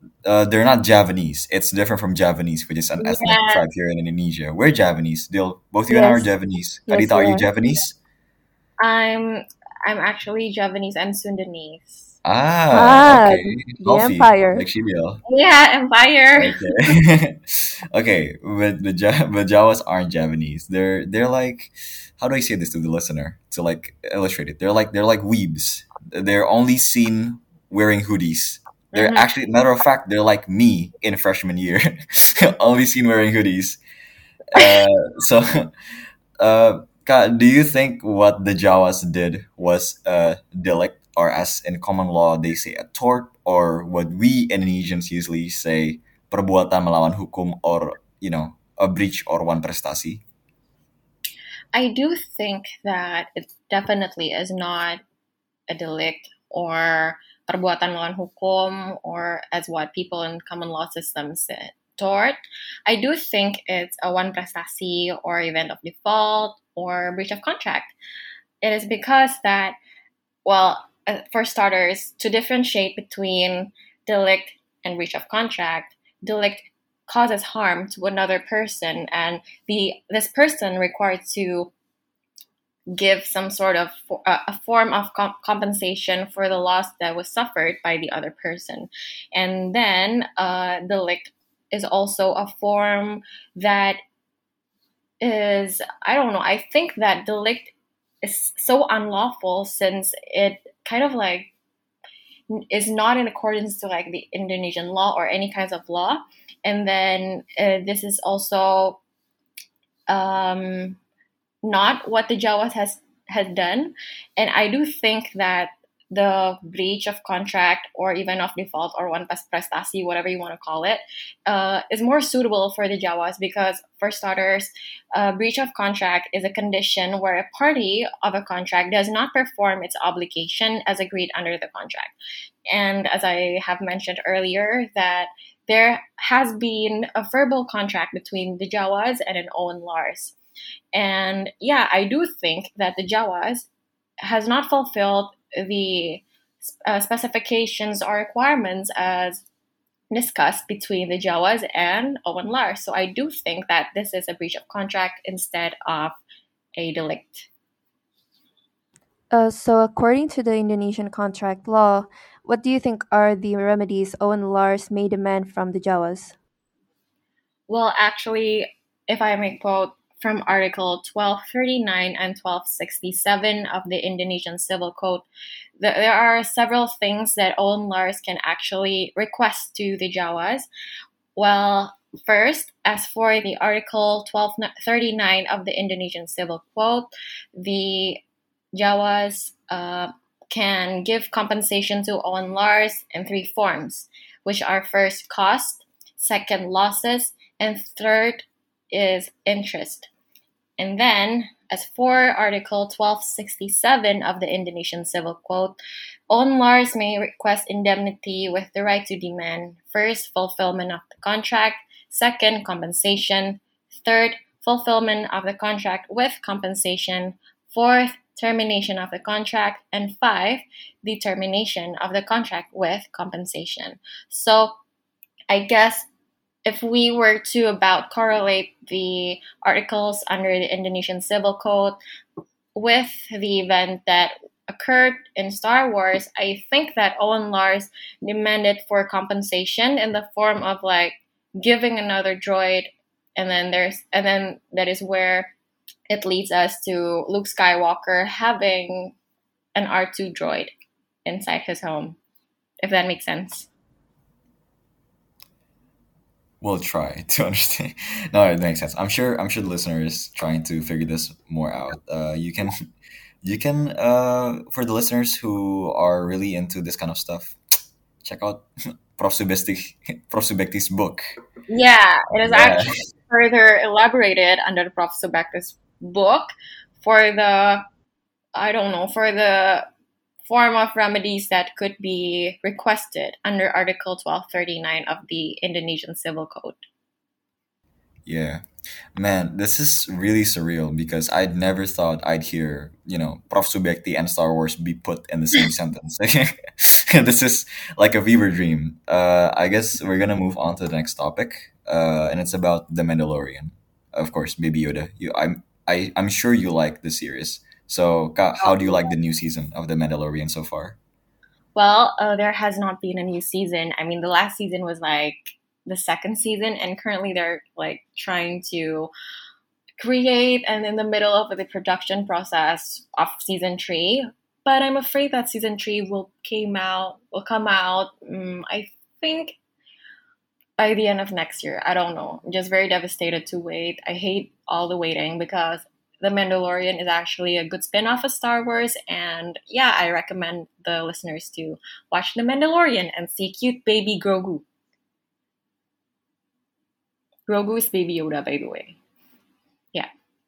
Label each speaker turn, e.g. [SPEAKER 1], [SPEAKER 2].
[SPEAKER 1] Uh, they're not Javanese. It's different from Javanese, which is an ethnic tribe here in Indonesia. We're Javanese. They'll both you and I are
[SPEAKER 2] Yes.
[SPEAKER 1] Javanese.
[SPEAKER 2] Yes,
[SPEAKER 1] Kadita, are you
[SPEAKER 2] are.
[SPEAKER 1] Javanese?
[SPEAKER 3] I'm I'm actually Javanese and Sundanese.
[SPEAKER 1] Ah,
[SPEAKER 2] Ah,
[SPEAKER 1] okay.
[SPEAKER 2] the
[SPEAKER 1] Coffee,
[SPEAKER 2] empire.
[SPEAKER 1] like Shibiel.
[SPEAKER 3] Yeah, Empire.
[SPEAKER 1] Okay. okay, but the ja- but Jawas aren't Javanese. They're they're like how do I say this to the listener to like illustrate it? They're like they're like weebs. They're only seen wearing hoodies. They're
[SPEAKER 3] Mhm.
[SPEAKER 1] actually matter of fact, they're like me in freshman year. only seen wearing hoodies. Uh, so uh Ka, do you think what the Jawas did was a delict, or as in common law they say a tort, or what we Indonesians usually say perbuatan melawan hukum, or you know a breach or wanprestasi?
[SPEAKER 3] I do think that it definitely is not a delict or perbuatan melawan hukum or as what people in common law systems say, tort. I do think it's a wanprestasi or event of default or breach of contract. It is because that, well, uh, for starters, to differentiate between delict and breach of contract, delict causes harm to another person and the this person required to give some sort of uh, a form of com- compensation for the loss that was suffered by the other person. And then uh, delict is also a form that is i don't know i think that delict is so unlawful since it kind of like is not in accordance to like the indonesian law or any kinds of law. And then uh, this is also um, not what the Jawas has has done, and I do think that the breach of contract or even of default or one pas prestasi, whatever you want to call it, uh, is more suitable for the Jawas because, for starters, uh, breach of contract is a condition where a party of a contract does not perform its obligation as agreed under the contract. And as I have mentioned earlier, that there has been a verbal contract between the Jawas and an Owen Lars. And yeah, I do think that the Jawas has not fulfilled the uh, specifications or requirements as discussed between the Jawas and Owen Lars. So I do think that this is a breach of contract instead of a delict.
[SPEAKER 2] Uh, so, according to the Indonesian contract law, what do you think are the remedies Owen Lars may demand from the Jawas?
[SPEAKER 3] Well, actually, if I may quote from Article 1239 and 1267 of the Indonesian Civil Code, there are several things that Owen Lars can actually request to the Jawas. Well, first, as for the Article 1239 of the Indonesian Civil Code, the Jawas uh, can give compensation to Owen Lars in three forms, which are first cost, second losses, and third is interest. And then, as for Article 1267 of the Indonesian Civil Code, Owen Lars may request indemnity with the right to demand first fulfillment of the contract, second compensation, third fulfillment of the contract with compensation, fourth termination of the contract, and five the termination of the contract with compensation. So, I guess if we were to about correlate the articles under the Indonesian Civil Code with the event that occurred in Star Wars, I think that Owen Lars demanded for compensation in the form of like giving another droid and then there's and then that is where it leads us to Luke Skywalker having an R2 droid inside his home. If that makes sense.
[SPEAKER 1] We'll try to understand. No, it makes sense. I'm sure. I'm sure the listener is trying to figure this more out. Uh, you can, you can. Uh, for the listeners who are really into this kind of stuff, check out Prof. Subekti, Prof. Subekti's book.
[SPEAKER 3] Yeah, it is
[SPEAKER 1] Yeah.
[SPEAKER 3] actually further elaborated under Prof. Subekti's book for the I don't know for the form of remedies that could be requested under Article 1239 of the Indonesian Civil Code.
[SPEAKER 1] Yeah. Man, this is really surreal because I'd never thought I'd hear, you know, Prof. Subekti and Star Wars be put in the same sentence. this is like a fever dream. Uh, I guess we're gonna move on to the next topic, uh, and it's about the Mandalorian. Of course, Baby Yoda. You, I'm, I, I'm sure you like the series. So, how do you like the new season of the Mandalorian so far?
[SPEAKER 3] Well, uh, there has not been a new season. I mean, the last season was like the second season, and currently they're like trying to create and in the middle of the production process of season three. But I'm afraid that season three will came out will come out. Um, I think by the end of next year. I don't know. I'm just very devastated to wait. I hate all the waiting because The Mandalorian is actually a good spin-off of Star Wars and yeah, I recommend the listeners to watch The Mandalorian and see cute baby Grogu. Grogu is Baby Yoda, by the way. Yeah.